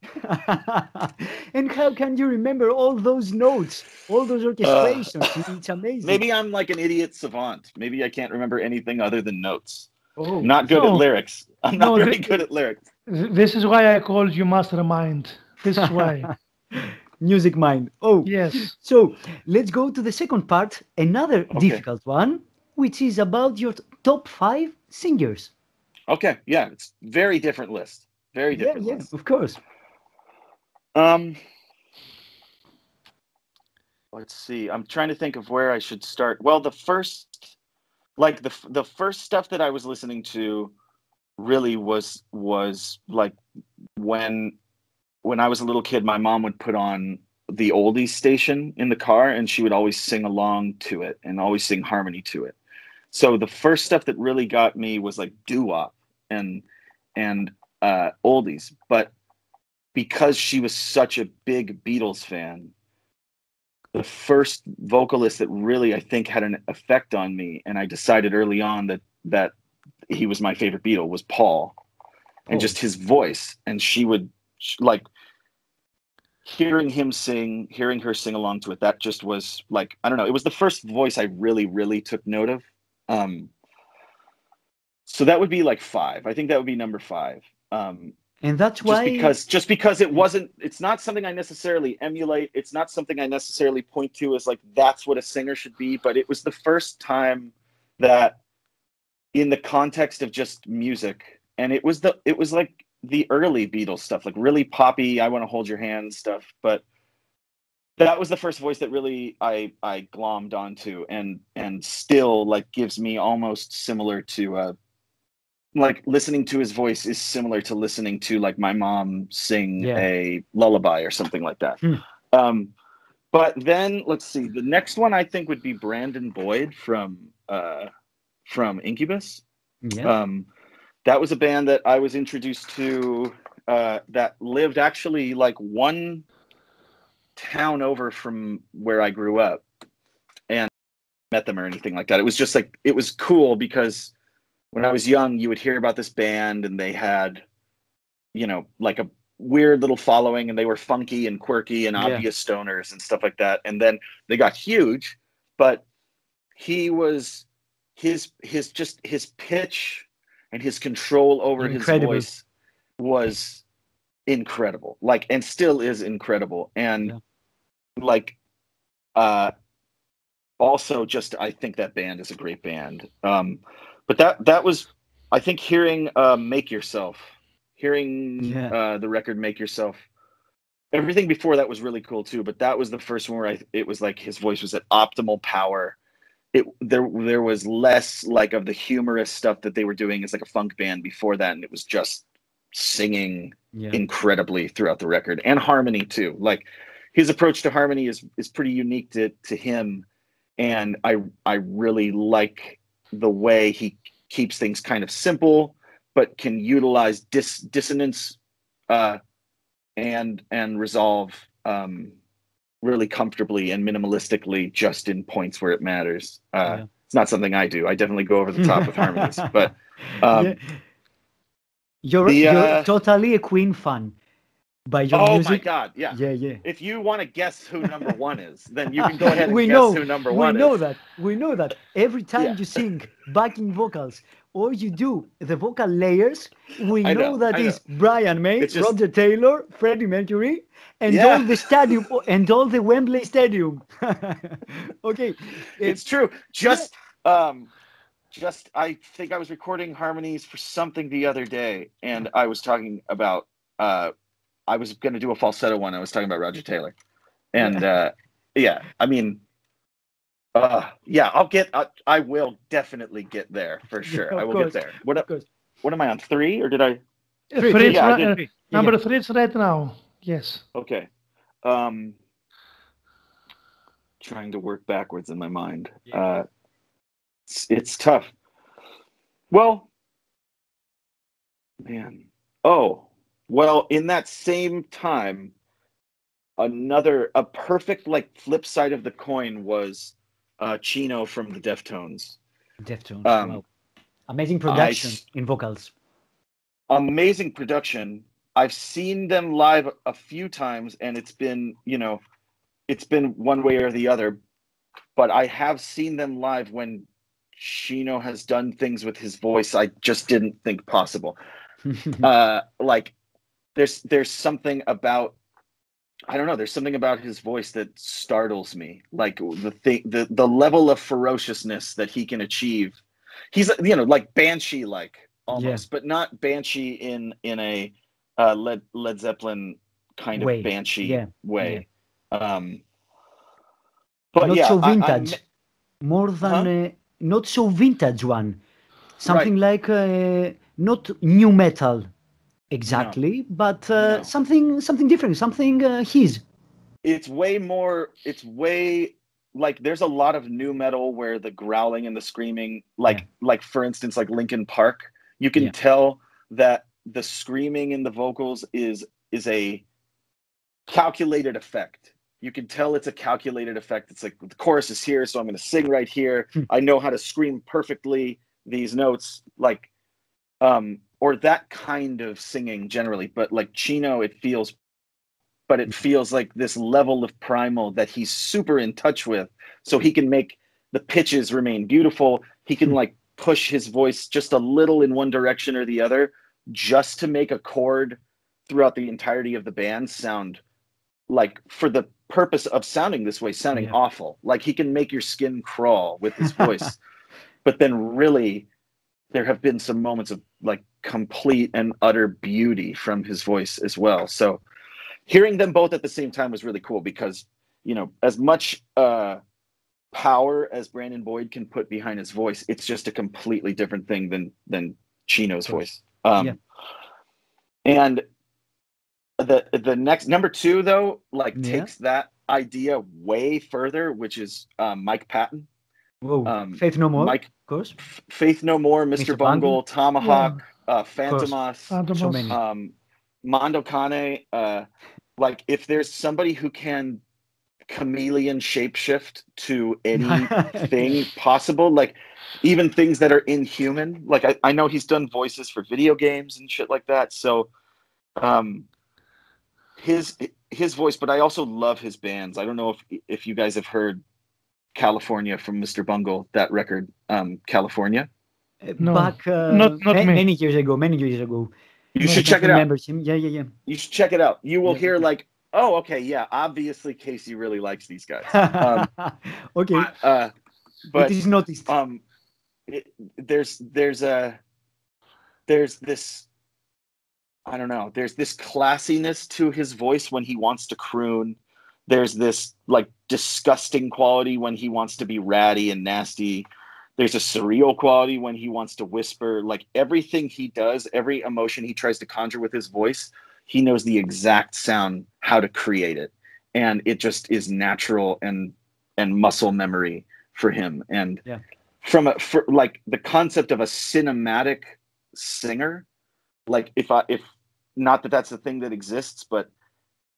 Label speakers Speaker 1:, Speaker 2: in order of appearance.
Speaker 1: and how can you remember all those notes, all those orchestrations? it's amazing.
Speaker 2: Maybe I'm like an idiot savant. Maybe I can't remember anything other than notes.
Speaker 1: Oh,
Speaker 2: I'm not good
Speaker 3: No.
Speaker 2: at lyrics. I'm not
Speaker 3: No,
Speaker 2: very good at lyrics.
Speaker 3: Th- This is why I called you Mastermind. This is why.
Speaker 1: music mind. Oh,
Speaker 3: yes.
Speaker 1: so let's go to the second part, another
Speaker 2: Okay.
Speaker 1: difficult one, which is about your top five singers.
Speaker 2: Okay, yeah, it's very different list. Very
Speaker 1: Yeah,
Speaker 2: different
Speaker 1: yeah,
Speaker 2: list.
Speaker 1: of course.
Speaker 2: Um, let's see. I'm trying to think of where I should start. Well, the first, like the the first stuff that I was listening to, really was was like when when I was a little kid. My mom would put on the oldies station in the car, and she would always sing along to it and always sing harmony to it. So the first stuff that really got me was like doo wop and and uh, oldies, but because she was such a big Beatles fan, the first vocalist that really I think had an effect on me, and I decided early on that that he was my favorite Beatle was Paul, and
Speaker 1: Paul.
Speaker 2: just his voice, and she would like hearing him sing, hearing her sing along to it. That just was like I don't know. It was the first voice I really, really took note of. Um, so that would be like five. I think that would be number five. Um,
Speaker 1: And that's
Speaker 2: just
Speaker 1: why.
Speaker 2: because just because it wasn't it's not something i necessarily emulate it's not something i necessarily point to as like that's what a singer should be but it was the first time that in the context of just music and it was the it was like the early beatles stuff like really poppy i want to hold your hand stuff but that was the first voice that really i i glommed onto and and still like gives me almost similar to uh like listening to his voice is similar to listening to like my mom sing
Speaker 1: Yeah.
Speaker 2: a lullaby or something like that.
Speaker 1: Hmm.
Speaker 2: Um, but then let's see, the next one I think would be Brandon Boyd from uh, from Incubus.
Speaker 1: yeah.
Speaker 2: Um, that was a band that I was introduced to uh, that lived actually like one town over from where I grew up and met them or anything like that. It was just like it was cool because when I was young, you would hear about this band and they had, you know, like a weird little following and they were funky and quirky and
Speaker 1: Yeah.
Speaker 2: obvious stoners and stuff like that. And then they got huge, but he was his his just his pitch and his control over
Speaker 1: Incredible.
Speaker 2: his voice was incredible. Like and still is incredible. And
Speaker 1: Yeah.
Speaker 2: like uh also just I think that band is a great band. Um but that that was I think hearing uh Make Yourself, hearing
Speaker 1: Yeah.
Speaker 2: uh the record Make Yourself. Everything before that was really cool too, but that was the first one where I it was like his voice was at optimal power. It there there was less like of the humorous stuff that they were doing as like a funk band before that, and it was just singing
Speaker 1: yeah.
Speaker 2: incredibly throughout the record and harmony too. Like his approach to harmony is is pretty unique to to him, and I I really like the way he keeps things kind of simple, but can utilize dis, dissonance, uh, and and resolve um, really comfortably and minimalistically just in points where it matters. Uh,
Speaker 1: Yeah.
Speaker 2: It's not something I do. I definitely go over the top with harmonies, but um,
Speaker 1: Yeah. You're,
Speaker 2: the,
Speaker 1: you're
Speaker 2: uh,
Speaker 1: totally a Queen fan by your
Speaker 2: oh my
Speaker 1: music.
Speaker 2: god, yeah.
Speaker 1: Yeah, yeah.
Speaker 2: If you want to guess who number one is, then you can go ahead and
Speaker 1: we
Speaker 2: guess
Speaker 1: know,
Speaker 2: who number one. Is.
Speaker 1: We know
Speaker 2: is.
Speaker 1: that. We know that. Every time
Speaker 2: Yeah.
Speaker 1: you sing backing vocals or you do the vocal layers, we know,
Speaker 2: know,
Speaker 1: that
Speaker 2: I
Speaker 1: Brian May,
Speaker 2: It's just-
Speaker 1: Roger Taylor, Freddie Mercury, and
Speaker 2: Yeah.
Speaker 1: all the stadium and all the Wembley Stadium. okay.
Speaker 2: It's true. Just um just I think I was recording harmonies for something the other day and I was talking about uh I was going to do a falsetto one. I was talking about Roger Taylor. and uh, yeah, I mean, uh, yeah, I'll get. I, I will definitely get there for sure.
Speaker 1: of
Speaker 2: I will
Speaker 1: course,
Speaker 2: get there. What? What am I on three or did I?
Speaker 1: Three,
Speaker 3: Fritz,
Speaker 2: yeah, I did
Speaker 3: uh,
Speaker 1: three. Yeah,
Speaker 3: number
Speaker 1: yeah.
Speaker 3: three is right now. Yes.
Speaker 2: Okay. Um, trying to work backwards in my mind.
Speaker 1: Yeah.
Speaker 2: Uh, it's, it's tough. Well, man. Oh, well, in that same time, another, a perfect like flip side of the coin was uh, Chino from the Deftones.
Speaker 1: Deftones.
Speaker 2: Um,
Speaker 1: wow. Amazing production
Speaker 2: s-
Speaker 1: in vocals.
Speaker 2: amazing production. I've seen them live a few times, and it's been, you know, it's been one way or the other. But I have seen them live when Chino has done things with his voice I just didn't think possible. Uh, like there's there's something about I don't know. There's something about his voice that startles me. Like the thing, the the level of ferociousness that he can achieve. He's you know like banshee like almost, but not banshee in in a uh, Led Led Zeppelin kind of banshee
Speaker 1: yeah,
Speaker 2: way. Um, but
Speaker 1: not
Speaker 2: yeah,
Speaker 1: so
Speaker 2: I- I'm-
Speaker 1: vintage. More than uh, not so vintage one. Something like uh, not new metal exactly, but uh,
Speaker 2: No.
Speaker 1: something something different, something uh, his.
Speaker 2: it's way more it's way like there's a lot of new metal where the growling and the screaming like
Speaker 1: Yeah.
Speaker 2: like for instance like linkin park you can
Speaker 1: Yeah.
Speaker 2: tell that the screaming in the vocals is is a calculated effect you can tell it's a calculated effect it's like the chorus is here so i'm going to sing right here
Speaker 1: Hmm.
Speaker 2: i know how to scream perfectly these notes like um or that kind of singing generally but like chino it feels but it feels like this level of primal that he's super in touch with so he can make the pitches remain beautiful he can
Speaker 1: Hmm.
Speaker 2: like push his voice just a little in one direction or the other just to make a chord throughout the entirety of the band sound like for the purpose of sounding this way sounding
Speaker 1: Yeah.
Speaker 2: awful. Like he can make your skin crawl with his voice. But then really there have been some moments of like complete and utter beauty from his voice as well. So hearing them both at the same time was really cool because you know as much uh power as brandon boyd can put behind his voice it's just a completely different thing than than chino's voice. Um
Speaker 1: Yeah.
Speaker 2: and the the next number two though like
Speaker 1: Yeah.
Speaker 2: takes that idea way further which is um, mike patton
Speaker 1: Whoa,
Speaker 2: Um,
Speaker 1: Faith No More,
Speaker 2: mike
Speaker 1: of course.
Speaker 2: F- faith no more mr,
Speaker 1: Mr.
Speaker 2: bungle, tomahawk uh Fantômas
Speaker 3: Phantom
Speaker 1: So many.
Speaker 2: um Mondo Cane, uh like if there's somebody who can chameleon shapeshift to anything possible, like even things that are inhuman. Like I, I know he's done voices for video games and shit like that. So um his his voice, but I also love his bands. I don't know if if you guys have heard California from Mr. Bungle, that record, um, California.
Speaker 1: Uh,
Speaker 3: No,
Speaker 1: Back uh,
Speaker 3: not- not
Speaker 1: ma-
Speaker 3: me.
Speaker 1: many years ago, many years ago.
Speaker 2: You
Speaker 3: No,
Speaker 2: should check it out.
Speaker 1: Remember him? Yeah, yeah, yeah.
Speaker 2: You should check it out. You will
Speaker 1: Yeah.
Speaker 2: hear like, oh, okay, yeah, obviously Casey really likes these guys. Um,
Speaker 1: okay,
Speaker 2: uh, but
Speaker 1: it is noticed.
Speaker 2: um, it, there's there's a there's this I don't know. There's this classiness to his voice when he wants to croon. There's this like disgusting quality when he wants to be ratty and nasty. There's a surreal quality when he wants to whisper. Like everything he does, every emotion he tries to conjure with his voice, he knows the exact sound, how to create it. And it just is natural and and muscle memory for him. And
Speaker 1: Yeah.
Speaker 2: from a for like the concept of a cinematic singer, like if I if not that that's the thing that exists, but